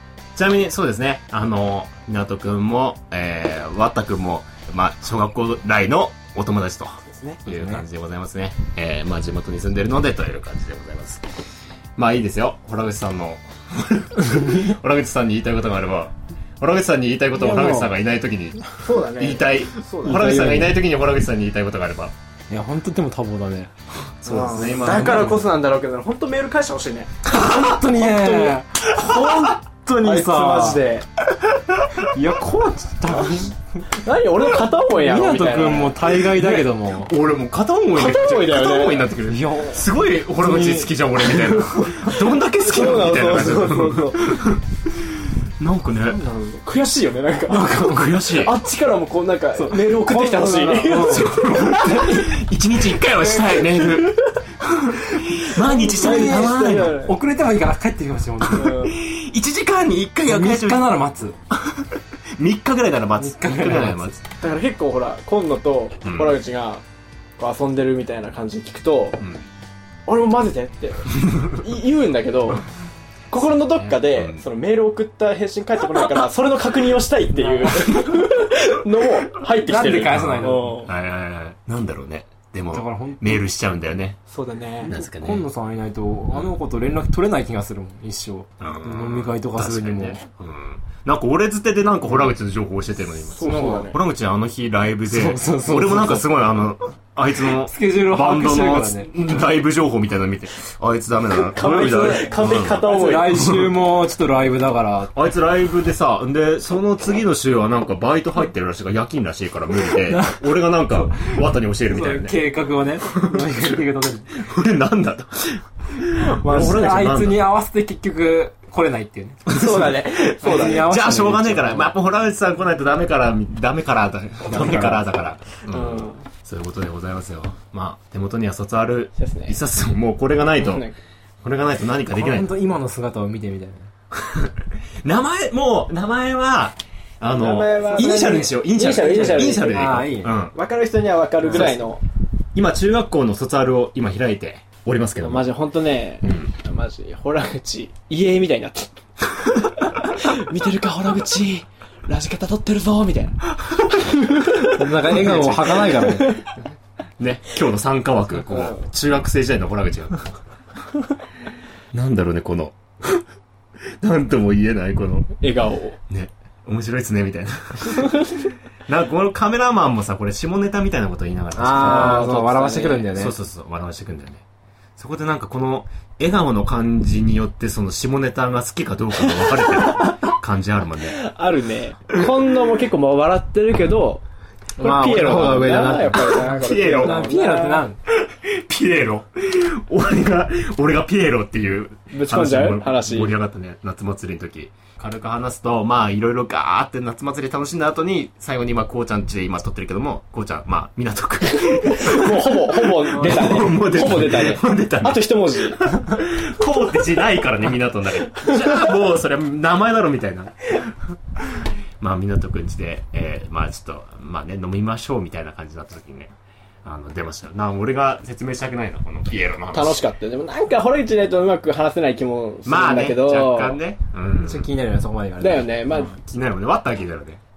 ちなみにそうですねあの湊くんもえー、わったくんもまあ小学校来のお友達とですね。いう感じでございますねえー、まあ地元に住んでるのでという感じでございますまあいいですよ洞口さんの 洞口さんに言いたいことがあれば洞口さんに言いたいことを洞口さんがいない時にそうだね言いたいそう洞だね口さんがいない時に洞口さんに言いたいことがあればいや、本当でも多忙だね。そうですね今だからこそなんだろうけど、本当メール返してほしいね。本当にね。本当あにいつさ。マジで。いや、こうちった。何俺の片思いやろみ湊たいな。くんも大概だけども。俺もう片思いに片思いだよね片思いになってくるいや、すごいホラムチ好きじゃん俺みたいな どんだけ好きなそうのなみたいなの感じそうそうそうそう。なんかね悔しいよね、なんか。悔しいあっちからもこうなんか、メール送ってきてほしい。 一日一回はしたいメール毎日したいたまらないの遅れてもいいから帰ってきましょう。 1時間に1回は3日なら待つ。 3日ぐらいなら待つ三日ぐらいなら三日待つだから結構ほら、今野とん洞口が、こう遊んでるみたいな感じで聞くと、ん俺も混ぜ てってい言うんだけど、心のどっかで、うんそのメール送った返信返ってこないから、それの確認をしたいっていう のも入ってきてる。なんで返さないのうんはいはいはいなんだろうねでもだからほんメールしちゃうんだよねそうだね。なぜかね今野さんいないと、あの子と連絡取れない気がするもん、一生。飲み会とかするにも。確かにねうんなんか俺捨てでなんかホラムチの情報教えてるの今そうそうだねホ。ラムチあの日ライブでそうそうそうそう俺もなんかすごいあのあいつのスケジュールをバ把ン握ドしてるからね。のライブ情報みたいなの見て、あいつダメだな。完璧だね完璧片思い。来週もちょっとライブだから、あいつライブでさ、で、その次の週はなんかバイト入ってるらしいから、夜勤らしいから無理で、俺がなんか、ワタに教えるみたいなね。計画を ね、俺なんだと。ま俺たちあ、あいつなんにだ合わせて結局来れないっていうね。そうだね。そう だね。じゃあしょうがねえから、まあ、やっまぱホラウチさん来ないとダメから、ダメから、だダメからだから。うんうん。そういうことでございますよ。まあ、手元には卒あるそうですね一冊、もうこれがないと、なんかこれがないと何かできない本。当今の姿を見てみたいな。名前、もう、名前は、あ名前はの、イニシャルにしよう。イニシャル。イニシャルイニシャルイニシャルあーいでいこううん。わかる人にはわかるぐらいの。今、中学校の卒アルを今開いておりますけどもマ。ジほんとね、マジ、洞口、家みたいになって る見てるか、洞口。ラジカタ撮ってるぞ、みたいな。なんか笑顔を吐かないからね。ね、今日の参加枠、こうう、中学生時代のホラ口が。なんだろうね、この、 なんとも言えない、この、笑顔を。ね、面白いっすね、みたいな。 なんか、このカメラマンもさ、これ、下ネタみたいなこと言いながらさああ、そう、笑わしてくるんだよね。そうそうそう、笑わしてくんだよね。そこでなんかこの笑顔の感じによってその下ネタが好きかどうかが分かれてる感じあるも んね。あるね。今度も結構もう笑ってるけど、これまあピエロ俺の方が上だなやっぱりなピエロこれなピエロってなんピエロ。俺が、俺がピエロっていうぶち込んじゃう話盛り上がったね、夏祭りの時。軽く話すと、まあいろいろガーって夏祭り楽しんだ後に、最後に今こうちゃんちで今撮ってるけども、こうちゃん、まあ港区。もうほぼ、ほぼ出たね。もう出 たほぼ出たね。 もう出たねあと一文字。こうって字ないからね、港の中に。じゃあもうそれ名前だろみたいな。まあ港くんちで、えーまあちょっと、まあね、飲みましょうみたいな感じになった時にね、あの、出ましたよ。な、俺が説明したくないな、このピエロの話。楽しかったよ。でもなんか、堀内ないとうまく話せない気もするまあんだねけ、ど。若干ね。うん。ちょっと気になるよね、そこまで言われだたよら。ね。まあ、気になるもんね。割ったわけだよね。